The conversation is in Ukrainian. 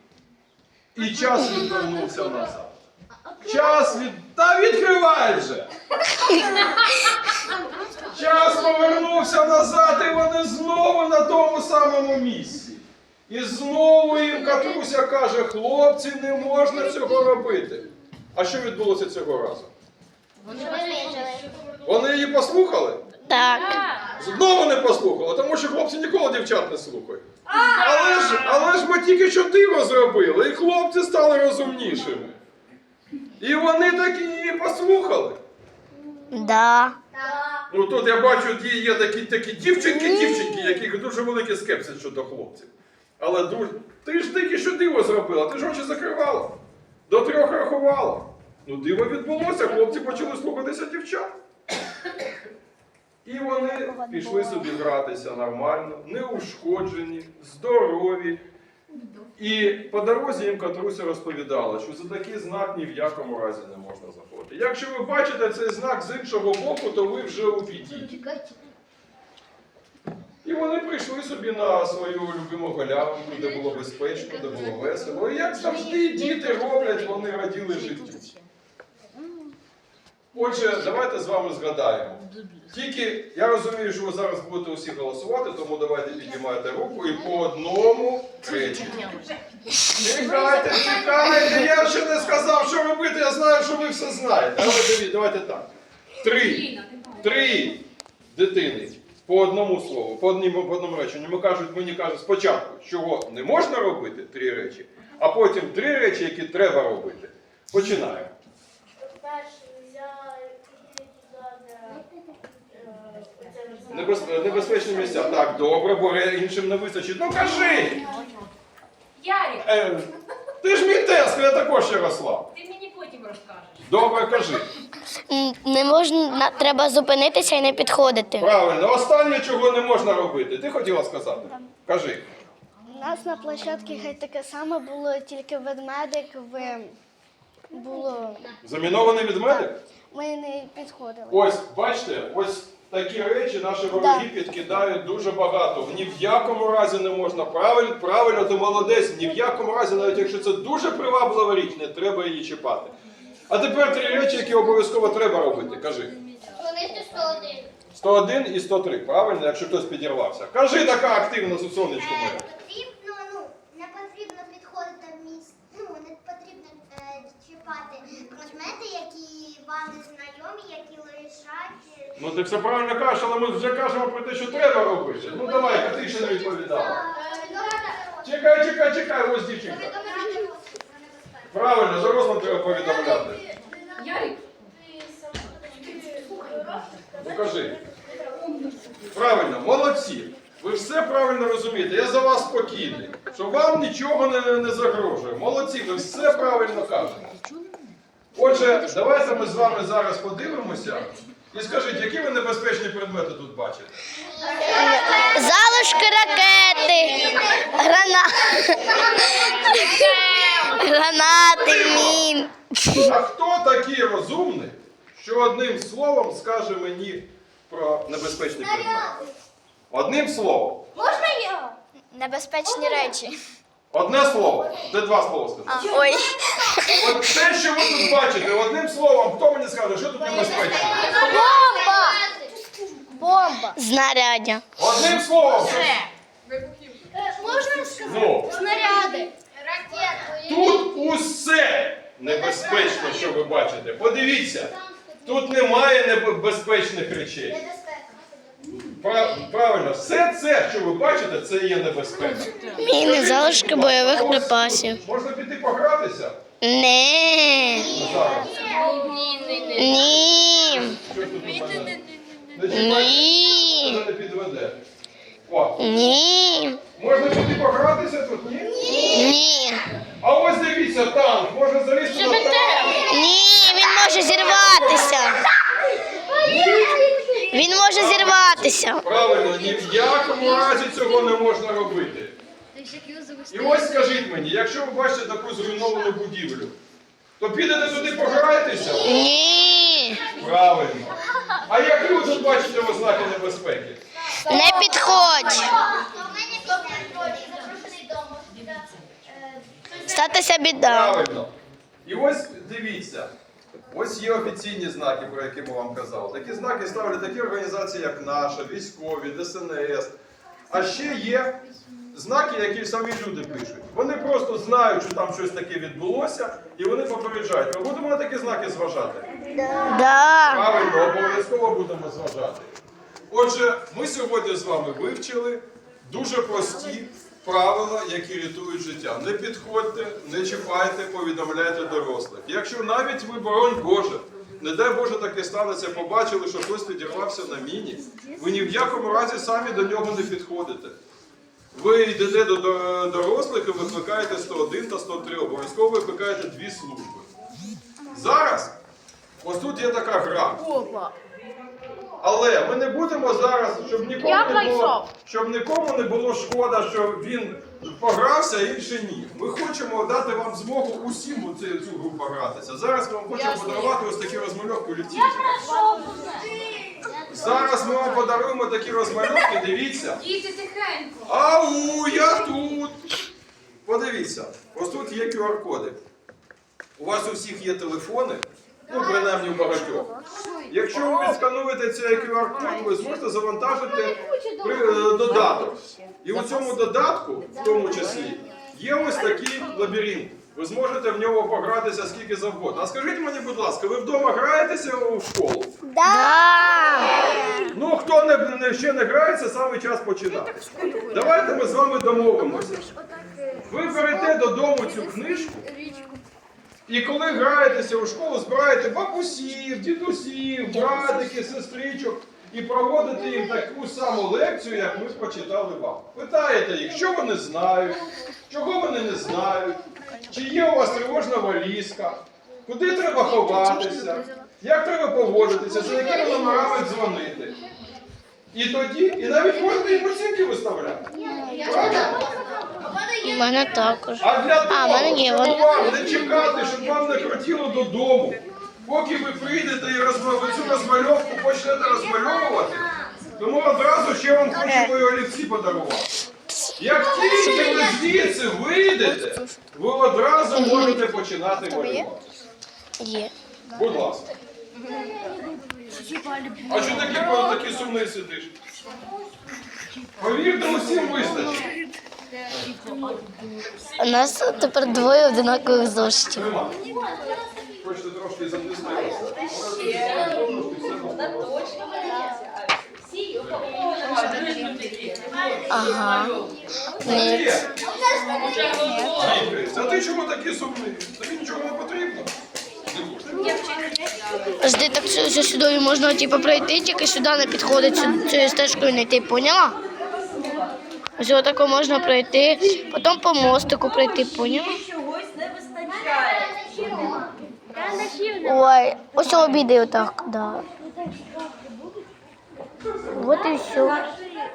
І час відвернувся назад. Час від. Та відкривай вже! Час повернувся назад, і вони знову на тому самому місці. І знову їм Катруся каже: хлопці, не можна цього робити. А що відбулося цього разу? Вони її послухали? Так. Знову не послухали, тому що хлопці ніколи дівчат не слухають. Але ж, але ж ми тільки що диво зробили, і хлопці стали розумнішими. І вони таки її послухали. Да. Ну тут я бачу, є такі, такі дівчинки-дівчинки, яких дуже великий скепсис щодо хлопців. Але дуже. Ти ж тільки що диво зробила, ти ж очі закривала. До трьох рахувала. Ну, диво відбулося, хлопці почали слухатися дівчат. І вони пішли собі гратися нормально, неушкоджені, здорові. І по дорозі їм Катруся розповідала, що за такий знак ні в якому разі не можна заходити. Якщо ви бачите цей знак з іншого боку, то ви вже у біді. Вони прийшли собі на свою любиму галявинку, де було безпечно, де було весело. І як завжди діти роблять, вони раділи життю. Отже, давайте з вами згадаємо. Тільки я розумію, що ви зараз будете усі голосувати, тому давайте піднімайте руку і по одному речі. Чекайте, чекайте, я ще не сказав, що робити, я знаю, що ви все знаєте. Але давайте так. Три. Три дитини по одному слову, по одному, по одному реченню. Ми кажуть, мені кажуть спочатку, чого не можна робити, три речі, а потім три речі, які треба робити. Починаємо. Оце Небез... Небезпечні місця. Так, добре, бо іншим не вистачить. Ну кажи! Ярик, Е, ти ж мій тест, я також Ярослав. ти мені потім розкажеш. Добре, кажи. Не можна, треба зупинитися і не підходити. Правильно, останнє, чого не можна робити. Ти хотіла сказати? Кажи. У нас на площадці хай таке саме було, тільки ведмедик ви було. Замінований відмедик? Ми не підходили. Ось, бачите, ось такі речі наші вороги підкидають дуже багато. Ні в якому разі не можна. Правильно, правильно, ти молодець. Ні в якому разі, навіть якщо це дуже приваблива річ, не треба її чіпати. А тепер три речі, які обов'язково треба робити. Кажи. Вони 101. 101 і 103, правильно, якщо хтось підірвався. Кажи така активна сонечко моє. Потрібно, ну, не потрібно підходити в місць, ну, не потрібно е, чіпати предмети, які вам не знайомі, які лежать. е, Ну ти все правильно кажеш, але ми вже кажемо про те, що треба робити. Ну давай, ти ще не відповідала. Чекай, чекай, чекай, ось дівчинка. Правильно, дорослим треба повідомляти. Ярик, Ну кажи. Правильно, молодці. Ви все правильно розумієте. Я за вас спокійний. Що вам нічого не, не загрожує. Молодці, ви все правильно кажете. Отже, давайте ми з вами зараз подивимося. І скажіть, які ви небезпечні предмети тут бачите? Залишки ракети, грана... гранати, мін. А хто такий розумний, що одним словом скаже мені про небезпечний предмет? Одним словом. Можна я? Небезпечні речі. Одне слово. Ти два слова скажи. Ой. От те, що ви тут бачите, одним словом, хто мені скаже, що тут небезпечно? Бомба! Бомба! Знаряддя. Одним словом. Можна сказати? Ну, Снаряди. Ракети. тут усе небезпечно, що ви бачите. Подивіться, тут немає небезпечних речей. Пра- Правильно, все це, що ви бачите, це є небезпека. Міни, залишки бойових Ось припасів. тут Можна піти погратися Не. зараз. Ні. Що тут у мене? Не чіпайте, Ні. мене не підведе. О, Ні. можна піти погратися тут, ні? Ні. А ось дивіться, танк, можна залізти на танк. Ні, він може зірватися. Він може зірватися. Правильно, ні в якому разі цього не можна робити. І ось скажіть мені, якщо ви бачите таку зруйновану будівлю, То підете туди пограєтеся? Ні. Правильно. А ви тут бачите ознаки небезпеки? Не підходь. Статися біда. Правильно. І ось дивіться. Ось є офіційні знаки, про які ми вам казали. Такі знаки ставлять такі організації, як наша, військові, ДСНС. А ще є знаки, які самі люди пишуть. Вони просто знають, що там щось таке відбулося, і вони попереджають. Ми будемо на такі знаки зважати. Да. Правильно, обов'язково будемо зважати. Отже, ми сьогодні з вами вивчили дуже прості правила, які рятують життя. Не підходьте, не чіпайте, повідомляйте дорослих. Якщо навіть ви, боронь Боже, не дай Боже таке станеться, побачили, що хтось підірвався на міні, ви ні в якому разі самі до нього не підходите. Ви йдете до до- дорослих і викликаєте 101 та 103, обов'язково викликаєте дві служби. Зараз Ось тут є така гра. Але ми не будемо зараз, щоб нікому Я не було, знайшов. щоб нікому не було шкода, що він погрався, а інший ні. Ми хочемо дати вам змогу усім у цю, цю гру погратися. Зараз ми вам хочемо подарувати ось такі розмальовки олівців. Зараз ми вам подаруємо такі розмальовки, дивіться. Діти тихенько. Ау, я тут! Подивіться, ось тут є QR-коди. У вас у всіх є телефони, ну принаймні у багатьох. Якщо ви відскануєте цей QR-код, ви зможете завантажити е, додаток. І у цьому додатку, в тому числі, є ось такий лабіринт. Ви зможете в нього погратися скільки завгодно. А скажіть мені, будь ласка, ви вдома граєтеся у школу? Да. Ну, хто не, не- ще не грається, саме час починати. Давайте ми з вами домовимося. Ви берете додому цю книжку, і коли граєтеся у школу, збираєте бабусів, дідусів, братиків, сестричок і проводите їм таку саму лекцію, як ми прочитали вам. Питаєте їх, що вони знають, чого вони не знають, чи є у вас тривожна валізка, куди треба ховатися, як треба поводитися, за якими номерами дзвонити. І тоді, і навіть можете їм оцінки виставляти. У мене також. А для А, мене того, є, щоб вам не чекати, щоб вам не крутіло додому, поки ви прийдете і розма- ви цю розмальовку почнете розмальовувати, тому одразу ще вам хочу мої олівці подарувати. Як тільки ви звідси вийдете, ви одразу можете починати малювати. Є. Будь ласка. А що такі, такий сумний сидиш? Повірте, усім вистачить. У нас тепер двоє одинакових зошитів. Хочете трошки занести? Ага. Ні. Ні. А ти чому такий сумний? Тобі нічого не потрібно? Жди, так сюди можна типу, пройти, тільки сюди не підходить цією стежкою не йти, поняла? Ось отако можна пройти, потім по мостику пройти, поняла? Ой, ось обійди отак, да. От і все.